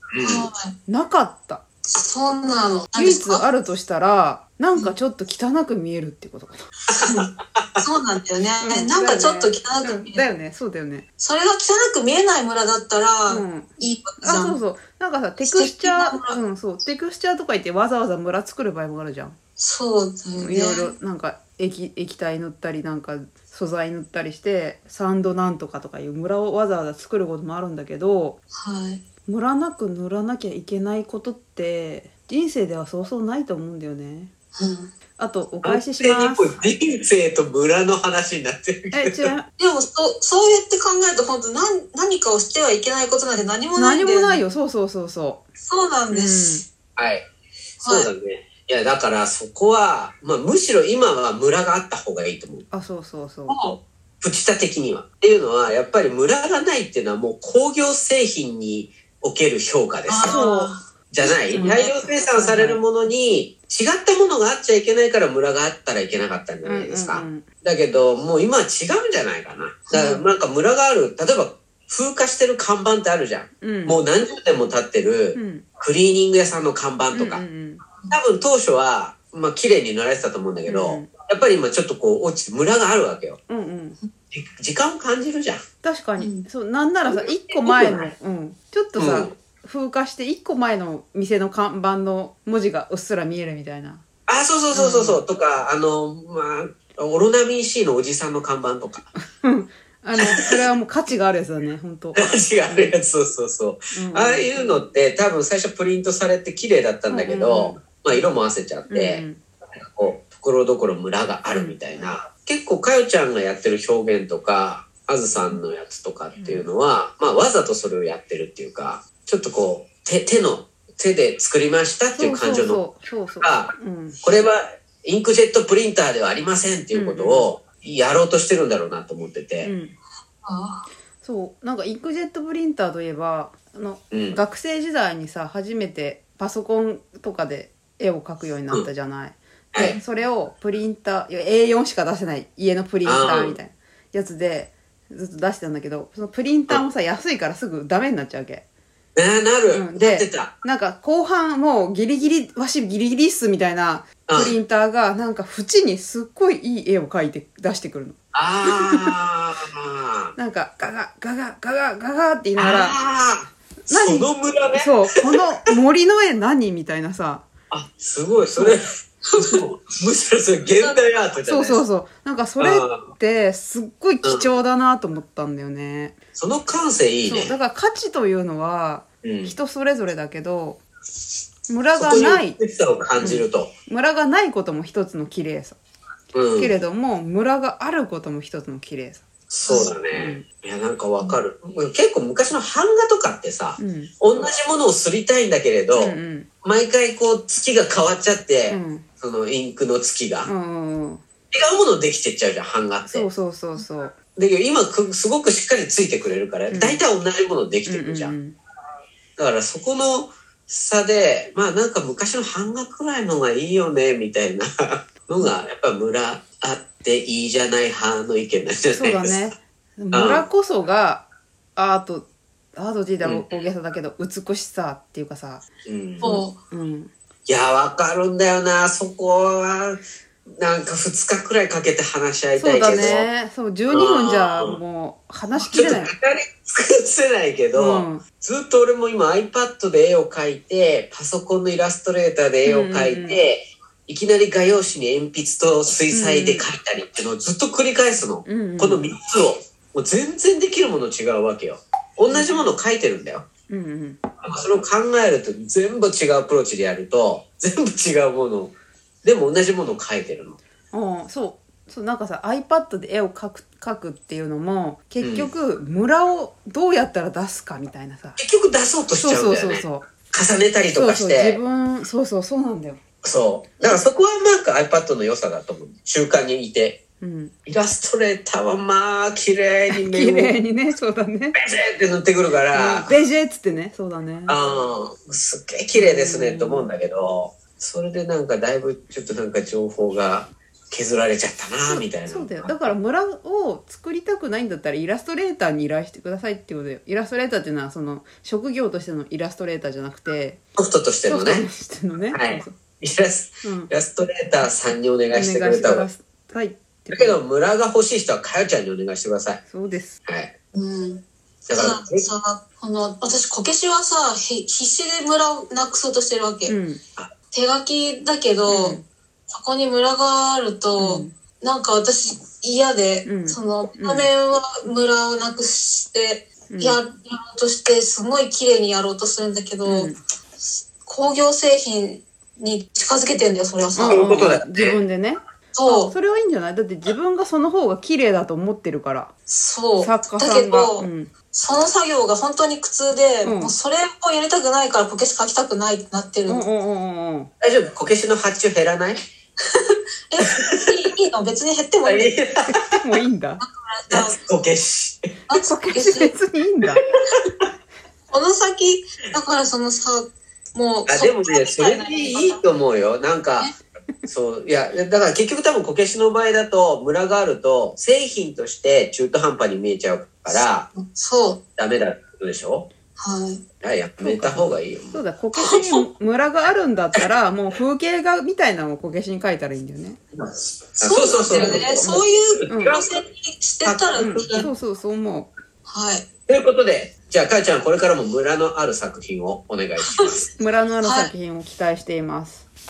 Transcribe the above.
うんはい、なかったそうなの。唯一ある。るとしたらなんかちょっと汚く見えるってことか そうなんだよね。な、なんかちょっと汚だよねく見えだる。よねそうだよねそれが汚く見えない村だったら、うんいいじあゃ。そうんそうなんかさテクスチャ素敵なーうんそうテクスチャーとか言ってわざわざ村作る場合もあるじゃんそうだよね。いろいろなんか液液体塗ったりなんか素材塗ったりしてサンドなんとかとかいうムラをわざわざ作ることもあるんだけどはい。ムラなく塗らなきゃいけないことって人生ではそうそうないと思うんだよねうん、あとお返ししま完す全にもう人生と村の話になってるえけ違ど。うでもそうそうやって考えると本当何何かをしてはいけないことなんて何もない何んだもよ、ね、ないよそうそうそうそそうなんう、うでん、す、はい。そうだね。いや、だからそこは、まあむしろ今は村があった方がいいと思う。あそうそうそうもプチタ的には。っていうのは、やっぱり村がないっていうのはもう工業製品における評価でうす。あじゃないうん大量生産されるものに違ったものがあっちゃいけないから村があったらいけなかったんじゃないですか。うんうんうんだけど、もう今は違うんじゃないかな。だからなんか村がある、例えば風化してる看板ってあるじゃん。うんもう何十年も経ってるうんクリーニング屋さんの看板とか、うんうん多分当初は、まあ綺麗に塗られてたと思うんだけど、うんやっぱり今ちょっとこう落ちて、ムラがあるわけよ。うんうんうんじ時間を感じるじゃん。確かに、うんそうなんならさ一個前の、うん、ちょっとさ、うん風化して1個前の店の看板の文字がうっすら見えるみたいなあ、そうそうそうそうそう、とか、あの、まあ、オロナミン C のおじさんの看板とか、あのそれはもう価値があるやつ だね本当、違うやつ、そうそうそう。うんああいうのって多分最初プリントされて綺麗だったんだけど、うんうまあ色も合わせちゃっうんうて、んこう、ところどころムラがあるみたいな。結構、かよちゃんがやってる表現とか、あずさんのやつとかっていうのは、まあ、わざとそれをやってるっていうか、ちょっとこう、手、手の、手で作りましたっていそううそ感う情の、そうそうが、そう、うん、これはインクジェットプリンターではありませんっていうことをやろうとしてるんだろうなと思ってうて。ん、あそうなんかインクジェットプリンターといえばあのうん。学生時代にさ初めてパソコンとかで絵を描くようになったじゃない、はでい。それをプリンターいや A4 しか出せない家のプリンターみたいなやつでずっと出してたんだけどそのプリンターもさ安いからすぐダメになっちゃうわけな、なうる。んでなってた。なんか後半もうギリギリわしギリギリっすみたいなうんプリンターがなんか縁にすっごいいい絵を描いて出してくるのああ。なんかガガガガガガガガって 言いながらああ。そ何の村ね。そうこの森の絵何みたいなさあ、すごい。それ、そう むしろそれ現代アートじゃそなういそうう。そうなんかそれってすっごい貴重だなと思ったんだよね、その感性いいそうだね。から価値というのはうん。人それぞれだけどムラそがこにない美しさを感じると。ムラがないことも一つの綺麗さ、うんけ。れどもムラがあることも一つの綺麗さそうだね。いや、なんかわかる。結構昔の版画とかってさう、ん同じものを刷りたいんだけれど、うんうん毎回こう月が変わっちゃって、うんそのインクの月が、う違んうんうものできてっちゃうじゃん版画ってそうそうそうそうだけど今くすごくしっかりついてくれるから、うん大体同じものできてうんくじうゃん、んだからそこの差でまあなんか昔の版画くらいのがいいよねみた いなのがやっぱ村あっていいじゃない派の意見なんじゃそうなだいですかねムラこそがアートアート自体は大げさだけど美しさっていうかさ、うんあ、もうん、いやわかるんだよなそこはなんか2日くらいかけて話し合いたいそうけどだねそう12分じゃうんもう話しきちょっれとな語いり尽くせないけど、うんずっと俺も今 iPad で絵を描いてパソコンのイラストレーターで絵を描いて、うんうんいきなり画用紙に鉛筆と水彩で描いたりっていうのをずっと繰り返すの、うんうんこの3つをもう全然できるもの違うわけよ同じものを描いてるんだようんうんそれを考えると全部違うアプローチでやると 全部違うものでも同じものを描いてるのうん、そうそうなんかさ iPad で絵を描く描くっていうのも結局ムラをどうやったら出すかみたいなさ、結局出そうとしそうちゃうんそだようそうねそう重ねたりとそうかそしうて自分そうそうそうなんだよ、そう。だからそこはなんか iPad の良さだと思う。中間にいて。うん、イラストレーターはまあ、綺麗に目綺をベ麗にねそうだねジェって塗ってくるから、ベジェっつってねそうだねあーすっげえ綺麗ですねと思うんだけど、それでなんかだいぶちょっとなんか情報が削られちゃったな、みたいな。そうだよだから村を作りたくないんだったらイラストレーターに依頼してくださいってことよイラストレーターっていうのはその職業としてのイラストレーターじゃなくてソフトとしてのソフトねと、してのね、はいそうイラスそううんイラストレーターさんにお願おいしてくれたく方がだ。さいってだけど、村が欲しい人はかよちゃんにお願いしてください。そうですはい。う、うん。ださから、さこの私こけしはさひ必死でムラをなくそうとしてるわけ、うん手書きだけど、うんそこにムラがあるうと、んなんか私嫌で、うんそのうん画面はムラをなくして、うんややろうとしてすごい綺麗にやろうとするんだけど、うん工業製品に近づけてんだよそれはさ、そういうことだよね自分でねそうそれはいいんじゃないだって自分がその方が綺麗だと思ってるからそう作家ださけんがど、うんその作業が本当に苦痛で、うんもうそれをやりたくないからこけし描きたくないってなってるうの、んうんうんうん大丈夫こけしの発注減らないえいいいいの別に減ってもいいんでもいいんだだよ こけし。あそこうでけしす別にいいんだこの先だからそのさもうあでもねそれでいいと思うよなんかねそういやだから結局多分こけしの場合だとムラがあると製品として中途半端に見えちゃうからそうダメだってことでしょはいいややめた方がいいよそうだこけしにムラがあるんだった らもう風景画みたいなのをこけしに描いたらいいんだよねあそうそうそうなんだよねそういううん路線にしてたらいい、うんそうそうそう思はいということで、じゃあ、かよちゃん、これからも村のある作品をお願いします。村のある作品を期待しています。